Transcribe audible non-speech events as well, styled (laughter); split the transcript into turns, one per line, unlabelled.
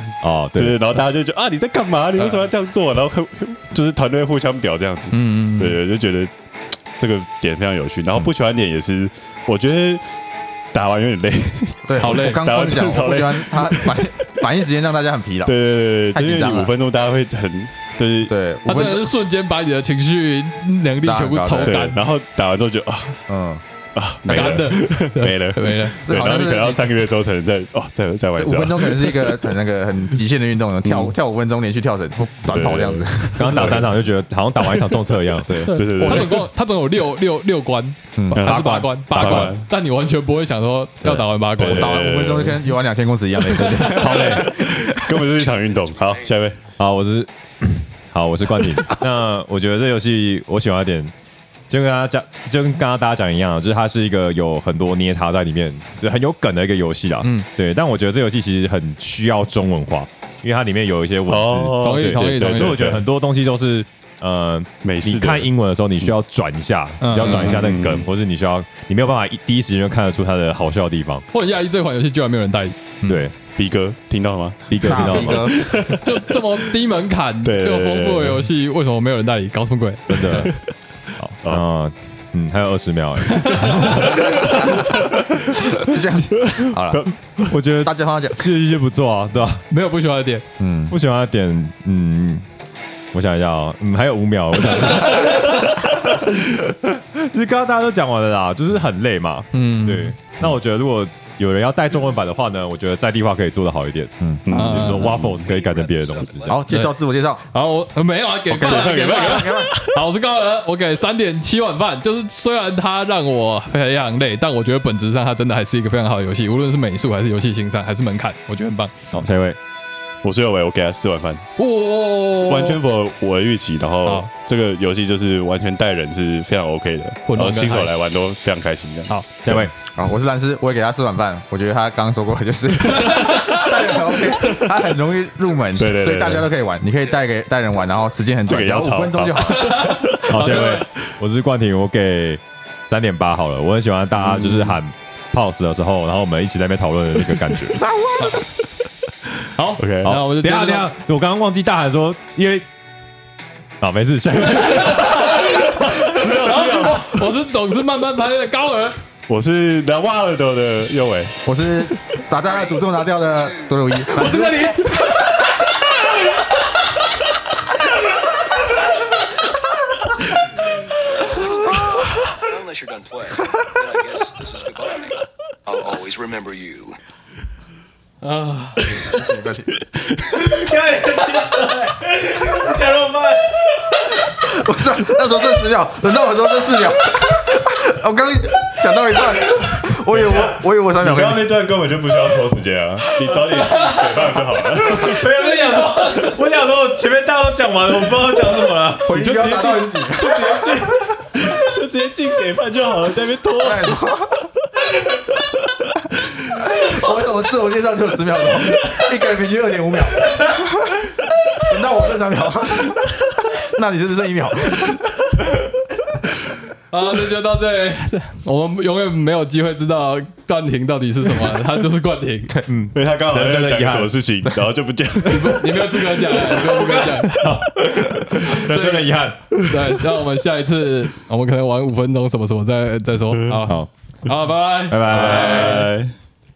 哦，
对对，
对，
然后大家就觉得啊你在干嘛？你为
嗯
什么要这样做？然后互就是团队互相表这样子，
嗯，嗯嗯，
对对，就觉得嘖这个点非常有趣。然后不喜欢点也是，我觉得打完有点累，
对，
好
我
累
我刚
打
刚
完
讲，
真的
我
好
不
累
喜欢他反反应时间让大家很疲劳。
对对对
太
对，
紧
因为
张
你
了
五分钟大家会很就是
对，
他
五
真
分
的
钟
是瞬间把你的情绪能力全部抽
对
干，，
然后打完之后就啊
嗯，
啊没
干
了
的
(laughs) 没了。
没了。
对，
这好
然
像
后你可
是
能要三个月之后才能再哦，再再 (laughs) 玩一
五
次啊。
分钟可能是一个很那个很极限的运
嗯
动，跳跳五分钟连续跳绳、短跑这样子。
刚刚打三场就觉得好像打完一场重测一样。对，
对对对
他
对
总共他总有六六六关，
嗯
还是八
八关
关八
八
关
关，
但你完全不会想说要打完八关
对。对
打完五分钟就跟游玩两千公尺一样的，
好累， (laughs) 根本就是一场运动。好，下一位，
好，我是好，我是冠廷。那我觉得这游戏我喜欢一点，就跟大家讲，就跟刚刚大家讲一样，啊就是它是一个有很多捏他在里面，就很有梗的一个游戏啦。
嗯
嗯，对。但我觉得这游戏其实很需要中文化，因为它里面有一些文字，
哦
同意
对
同意
对
同意
对
所以我觉得很多东西都是呃。
美式的
你看英文的时候，你需要转一下，
嗯
你需要转一下那个
嗯
梗，或是你需要，你没有办法一第一时间就看得出它的好笑的地方。
或者亚裔这款游戏居然没有人带，嗯
对，
逼哥听到了吗？
一个听
大
到
逼
吗？
哥，
(laughs) 就这么低门槛
对
又丰富的游戏，为什么没有人代理？搞什么鬼？
真的。 (laughs) 好，嗯嗯，还有二十秒欸。
就这样。好了，
(laughs) 我觉
大
得
家帮他讲，
这一些不错啊，对吧？
没有不喜欢的点，
嗯，
不喜欢的点，嗯，我想一下哦，嗯，还有五秒，我 (laughs) 想一下。其实刚刚大家都讲完了啦，就是很累嘛。
嗯，
对，那我觉得如果有人要带中文版的话呢，我觉得在地化可以做的好一点。嗯，比
啊
如说 waffles 可以改成别的东西。这样
好，介绍自我介绍，
好，我呃没有啊，给饭啊给饭啊。好，我是高人，我给三点七碗饭。就是虽然它让我非常累，但我觉得本质上它真的还是一个非常好的游戏，无论是美术还是游戏欣赏还是门槛，我觉得很棒。
好，下一位，
我是有为，我给他四碗饭，
哇，
完全符合我的预期。然后
哦好
这个游戏就是完全带人是非常 OK 的，
混
然
乱
后
跟
新
嗨
手来玩都非常开心的。
好，
下一位，
好，我是蓝斯，我也给他吃碗饭。我觉得他刚刚说过，就是带人很 OK，他很容易入门，
对对对对
所以大家都可以玩。你可以带给带人玩，然后时间很短，
这
只要
个要
五
炒
分钟就好。
好，下一
下一
位
位，
我是冠廷，我给三点八好了。我很喜欢大家
嗯
就是喊 pause 的时候，然后我们一起在那边讨论的那个感觉。
(laughs) 好
OK，
那我就
等一下等一下，我刚刚忘记大喊说，因为啊，没事，下一位。
然后 (laughs) 我是总是慢慢排的高额，
我是拿瓦尔德的右卫，
我是打在主动拿掉的多鲁伊，我是这里。
Unless you're done playing, then I guess this is goodbye. I'll always remember you.
我操， (laughs) 那时候剩十秒，等到我说剩四秒，我刚想到一半，我以为我我以为我三秒
你
会
刚刚那段根本就不需要拖时间
(laughs)
啊，你早点进解放就好了。
没有，我想说，我想说，我前面大家都讲完了，我不知道讲什么
(laughs)
了，
回应要达到一起。
就直接进给饭就好了，在那边拖。
拜托 (laughs) 我我自我介绍只有十秒钟，一个人平均二点五秒，等到我这三秒，那你是不是剩一秒？
好，啊那就到这里。 (laughs) 我们永远没有机会知道冠廷到底是什么，他就是冠廷，
所以他刚好
人生
在
的
讲
遗
什
憾
么事情，然后就不见了。
你没有资格讲，你没有资格讲。
人生的遗憾。
对，那我们下一次，我们可能玩五分钟什么什
嗯
么再再说。好，
好，
好，拜拜。
拜拜。